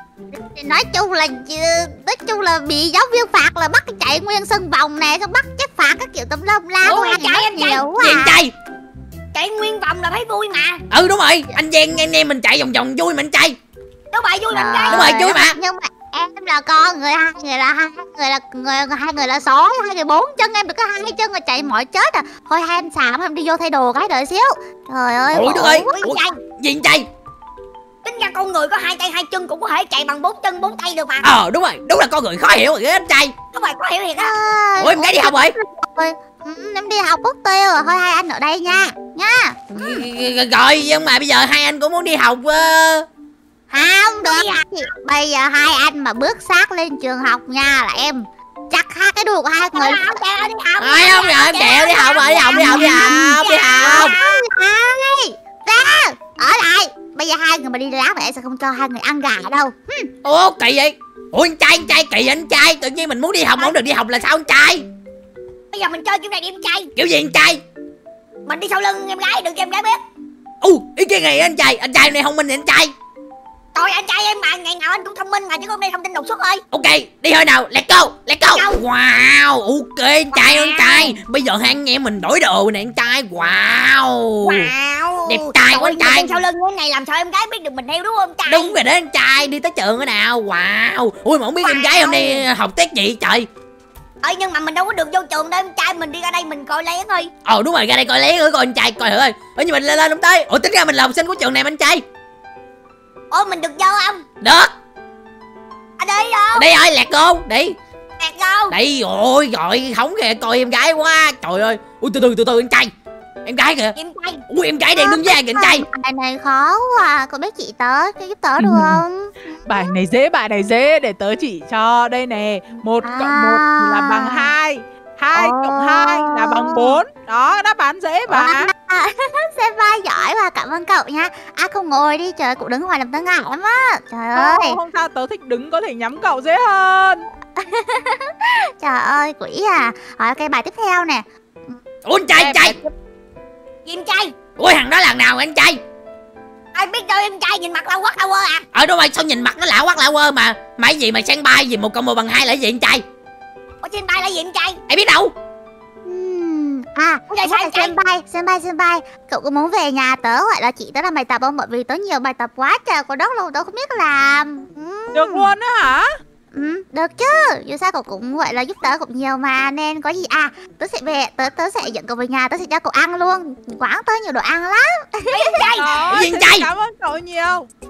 nói chung là nói chung là bị giáo viên phạt là bắt chạy nguyên sân vòng nè xong bắt chép phạt các kiểu tùm lum la Ủa, của em anh chạy, em chạy. nhiều anh à. trai chạy nguyên vòng là thấy vui mà ừ đúng rồi anh Giang anh em mình chạy vòng vòng vui mà anh trai đâu phải vui mà em trai Đúng rồi, vui mà. nhưng mà em là con người hai người là hai người là người hai người là sói hai người bốn chân em được có hai chân mà chạy mỏi chết à thôi hai anh xàm em đi vô thay đồ cái đợi xíu trời ơi Ủa, đất ơi. em gì anh tính con người có hai tay hai chân cũng có thể chạy bằng bốn chân bốn tay được mà. Ờ đúng rồi đúng là con người khó hiểu rồi anh trai. Không phải có hiểu thiệt á. À, Ủa em gái đi học rồi. rồi. Em đi học mất tiêu rồi thôi hai anh ở đây nha nha. Rồi nhưng mà bây giờ hai anh cũng muốn đi học ờ. không được. bây giờ hai anh mà bước sát lên trường học nha là em chặt hai cái đuôi của hai người. Không, chào đi học. Thôi không rồi em chịu đi học rồi đi học đi học đi học đi học. Ra ở lại bây giờ hai người mà đi làm mẹ sẽ không cho hai người ăn gà đâu. Ủa kỳ vậy? Ủa anh trai anh trai kỳ vậy anh trai? Tự nhiên mình muốn đi học không được đi học là sao anh trai? Bây giờ mình chơi kiểu này đi em trai. Kiểu gì anh trai? Mình đi sau lưng em gái đừng cho em gái biết. U ý kiến này anh trai Anh trai này thông minh anh trai? Trời anh trai em mà ngày nào anh cũng thông minh mà chứ hôm nay thông tin đột xuất ơi. Ok đi thôi nào Let's go Let's go. Wow Ok anh trai anh trai. Bây giờ hai anh em mình đổi đồ nè anh trai Wow. Wow Đẹp trai quá trai. sau lưng thế này làm sao em gái biết được mình theo đúng không trai Đúng rồi đó anh trai Đi tới trường rồi nào. Wow. Ui mà không biết em gái hôm nay học tiết gì trời. Ơi nhưng mà mình đâu có được vô trường đâu em trai mình đi ra đây mình coi lén thôi. Ồ đúng rồi ra đây coi lén nữa coi anh trai coi thử ơi. Ủa nhưng mình lên lên không tới. Ủa tính ra mình là học sinh của trường này anh trai. Ôi mình được vô không? Được. À đi đâu Đi ơi lạc cô Đi. Đẹp đâu? Đi rồi rồi Hóng kìa coi em gái quá. Trời ơi. Ui từ từ từ từ anh trai Em gái kìa. Em trai. Ui em gái đang đứng với ai kìa anh trai. Bài này khó quá cô biết chị tớ cho giúp tớ được Ừ. không? Bài này dễ, bài này dễ. Để tớ chỉ cho. Đây nè, một À. cộng một là bằng hai, hai Ồ. cộng hai là bằng bốn. Đó, đáp án dễ mà. xem vai giỏi và cảm ơn cậu nha. À không ngồi đi. Trời cụ đứng ngoài làm tớ ngại lắm á. Trời ơi. Không, không sao, tớ thích đứng có thể nhắm cậu dễ hơn. trời ơi quỷ à. Hỏi cái bài tiếp theo nè. Ủa anh trai trai Em trai Ủa thằng đó lần nào anh trai Ai biết đâu em trai nhìn mặt lâu quắc lâu à? Ở đâu mày sao nhìn mặt nó lạ quắc lạ quơ mà Mày gì mà sang bay gì một cộng một bằng hai là gì anh trai Ủa trên bay là gì em trai Em biết đâu. Ừm, à Ủa, đúng sao rồi, vậy? xem bay xem bay xem bay. Cậu có muốn về nhà tớ gọi là chị tớ làm bài tập không? Bởi vì tớ nhiều bài tập quá trời có đất luôn tớ không biết làm. Được luôn á hả? Ừ, được chứ. Dù sao cậu cũng gọi là giúp tớ cũng nhiều mà Nên có gì à Tớ sẽ về Tớ tớ sẽ dẫn cậu về nhà Tớ sẽ cho cậu ăn luôn. Quán tớ nhiều đồ ăn lắm. Em trai! Gì xin trai? cảm ơn cậu nhiều.